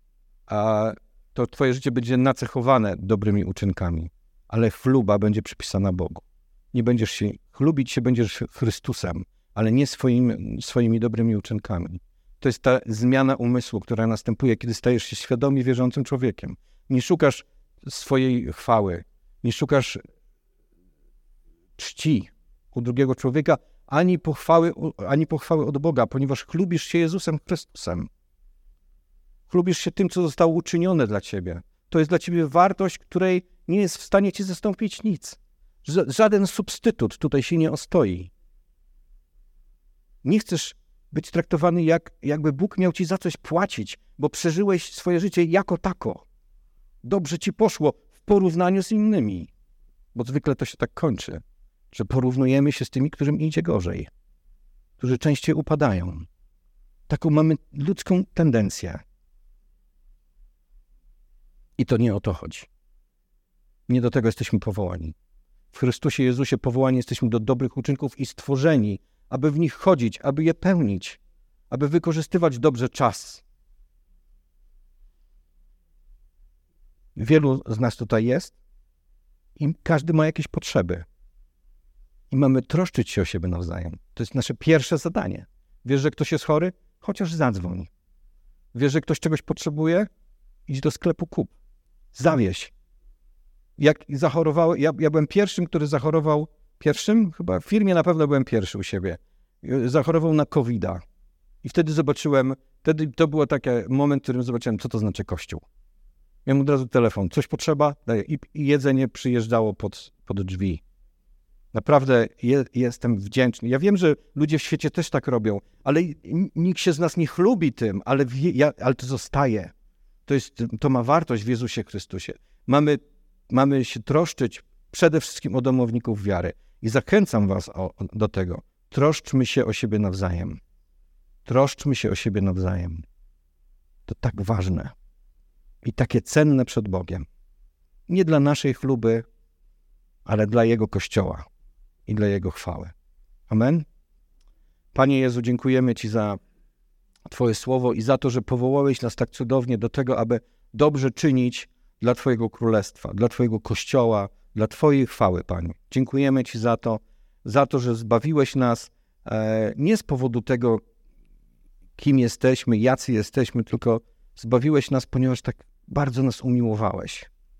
to twoje życie będzie nacechowane dobrymi uczynkami ale chluba będzie przypisana Bogu. Nie będziesz się, chlubić się będziesz Chrystusem, ale nie swoim, swoimi dobrymi uczynkami. To jest ta zmiana umysłu, która następuje, kiedy stajesz się świadomie wierzącym człowiekiem. Nie szukasz swojej chwały, nie szukasz czci u drugiego człowieka, ani pochwały, ani pochwały od Boga, ponieważ chlubisz się Jezusem Chrystusem. Chlubisz się tym, co zostało uczynione dla ciebie. To jest dla ciebie wartość, której nie jest w stanie ci zastąpić nic. Żaden substytut tutaj się nie ostoi. Nie chcesz być traktowany jak, jakby Bóg miał ci za coś płacić, bo przeżyłeś swoje życie jako tako. Dobrze ci poszło w porównaniu z innymi. Bo zwykle to się tak kończy, że porównujemy się z tymi, którym idzie gorzej, którzy częściej upadają. Taką mamy ludzką tendencję. I to nie o to chodzi. Nie do tego jesteśmy powołani. W Chrystusie Jezusie powołani jesteśmy do dobrych uczynków i stworzeni, aby w nich chodzić, aby je pełnić, aby wykorzystywać dobrze czas. Wielu z nas tutaj jest i każdy ma jakieś potrzeby. I mamy troszczyć się o siebie nawzajem. To jest nasze pierwsze zadanie. Wiesz, że ktoś jest chory? Chociaż zadzwoń. Wiesz, że ktoś czegoś potrzebuje? Idź do sklepu, kup. Zawieź jak zachorowały, ja, ja byłem pierwszym, który zachorował, pierwszym? Chyba w firmie na pewno byłem pierwszy u siebie. Zachorował na covid -a. I wtedy zobaczyłem, wtedy to był taki moment, w którym zobaczyłem, co to znaczy kościół. Miałem od razu telefon, coś potrzeba, daję. I, i jedzenie przyjeżdżało pod, pod drzwi. Naprawdę je, jestem wdzięczny. Ja wiem, że ludzie w świecie też tak robią, ale nikt się z nas nie chlubi tym, ale, wie, ja, ale to zostaje. To, jest, to ma wartość w Jezusie Chrystusie. Mamy mamy się troszczyć przede wszystkim o domowników wiary. I zachęcam Was o, do tego. Troszczmy się o siebie nawzajem. Troszczmy się o siebie nawzajem. To tak ważne i takie cenne przed Bogiem. Nie dla naszej chluby, ale dla Jego Kościoła i dla Jego chwały. Amen. Panie Jezu, dziękujemy Ci za Twoje słowo i za to, że powołałeś nas tak cudownie do tego, aby dobrze czynić dla Twojego królestwa, dla Twojego kościoła, dla Twojej chwały, Panie. Dziękujemy Ci za to, za to, że zbawiłeś nas e, nie z powodu tego, kim jesteśmy, jacy jesteśmy, tylko zbawiłeś nas, ponieważ tak bardzo nas umiłowałeś.